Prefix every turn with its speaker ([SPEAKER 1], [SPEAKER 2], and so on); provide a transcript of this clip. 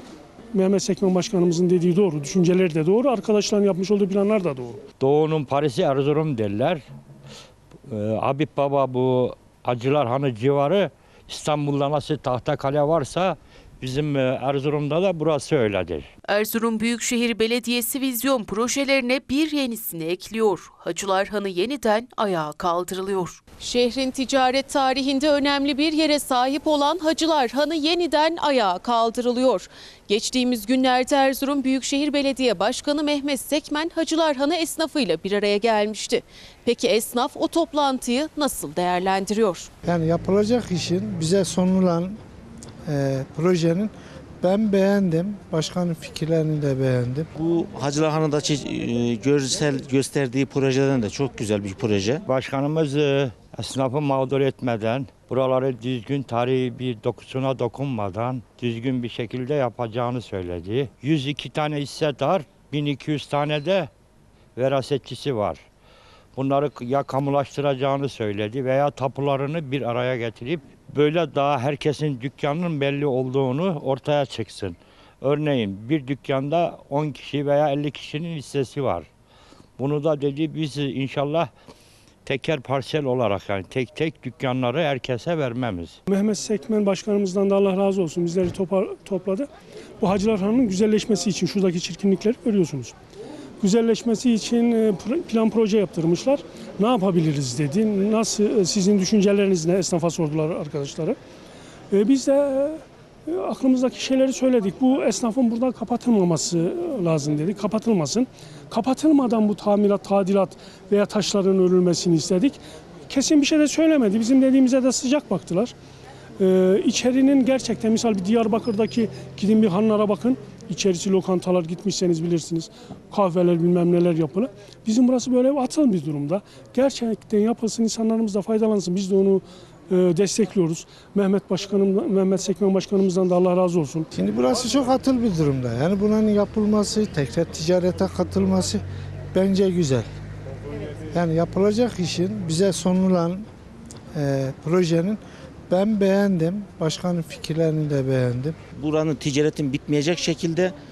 [SPEAKER 1] Mehmet Sekmen Başkanımızın dediği doğru, düşünceleri de doğru, arkadaşların yapmış olduğu planlar da doğru.
[SPEAKER 2] Doğu'nun Paris'i Erzurum derler. Ee, Habib Baba bu Acılar Hanı civarı İstanbul'da nasıl tahta kale varsa bizim e, Erzurum'da da burası öyledir.
[SPEAKER 3] Erzurum Büyükşehir Belediyesi vizyon projelerine bir yenisini ekliyor. Hacılar Hanı yeniden ayağa kaldırılıyor. Şehrin ticaret tarihinde önemli bir yere sahip olan Hacılar Hanı yeniden ayağa kaldırılıyor. Geçtiğimiz günlerde Erzurum Büyükşehir Belediye Başkanı Mehmet Sekmen Hacılar Hanı esnafıyla bir araya gelmişti. Peki esnaf o toplantıyı nasıl değerlendiriyor?
[SPEAKER 4] Yani yapılacak işin bize sunulan e, projenin ben beğendim. Başkanın fikirlerini de beğendim.
[SPEAKER 5] Bu Hacılar Hanı'ndaki e, görsel gösterdiği projeden de çok güzel bir proje.
[SPEAKER 2] Başkanımız e, esnafı mağdur etmeden, buraları düzgün tarihi bir dokusuna dokunmadan düzgün bir şekilde yapacağını söyledi. 102 tane hissedar, 1200 tane de verasetçisi var. Bunları ya kamulaştıracağını söyledi veya tapularını bir araya getirip böyle daha herkesin dükkanının belli olduğunu ortaya çıksın. Örneğin bir dükkanda 10 kişi veya 50 kişinin hissesi var. Bunu da dedi biz inşallah teker parsel olarak yani tek tek dükkanları herkese vermemiz.
[SPEAKER 1] Mehmet Sekmen Başkanımızdan da Allah razı olsun bizleri topar, topladı. Bu Hacılar Hanı'nın güzelleşmesi için şuradaki çirkinlikleri görüyorsunuz. Güzelleşmesi için e, plan proje yaptırmışlar. Ne yapabiliriz dedi. Nasıl e, sizin düşünceleriniz ne esnafa sordular arkadaşları. E, Biz de aklımızdaki şeyleri söyledik. Bu esnafın burada kapatılmaması lazım dedik. Kapatılmasın. Kapatılmadan bu tamirat, tadilat veya taşların örülmesini istedik. Kesin bir şey de söylemedi. Bizim dediğimize de sıcak baktılar. Ee, içerinin gerçekten misal bir Diyarbakır'daki gidin bir hanlara bakın. İçerisi lokantalar gitmişseniz bilirsiniz. Kahveler bilmem neler yapılı. Bizim burası böyle atıl bir durumda. Gerçekten yapılsın insanlarımız da faydalansın. Biz de onu e, destekliyoruz. Mehmet Başkanım, Mehmet Sekmen Başkanımızdan da Allah razı olsun.
[SPEAKER 4] Şimdi burası çok atıl bir durumda. Yani bunun yapılması, tekrar ticarete katılması bence güzel. Yani yapılacak işin bize sunulan e, projenin ben beğendim. Başkanın fikirlerini de beğendim.
[SPEAKER 5] Buranın ticaretin bitmeyecek şekilde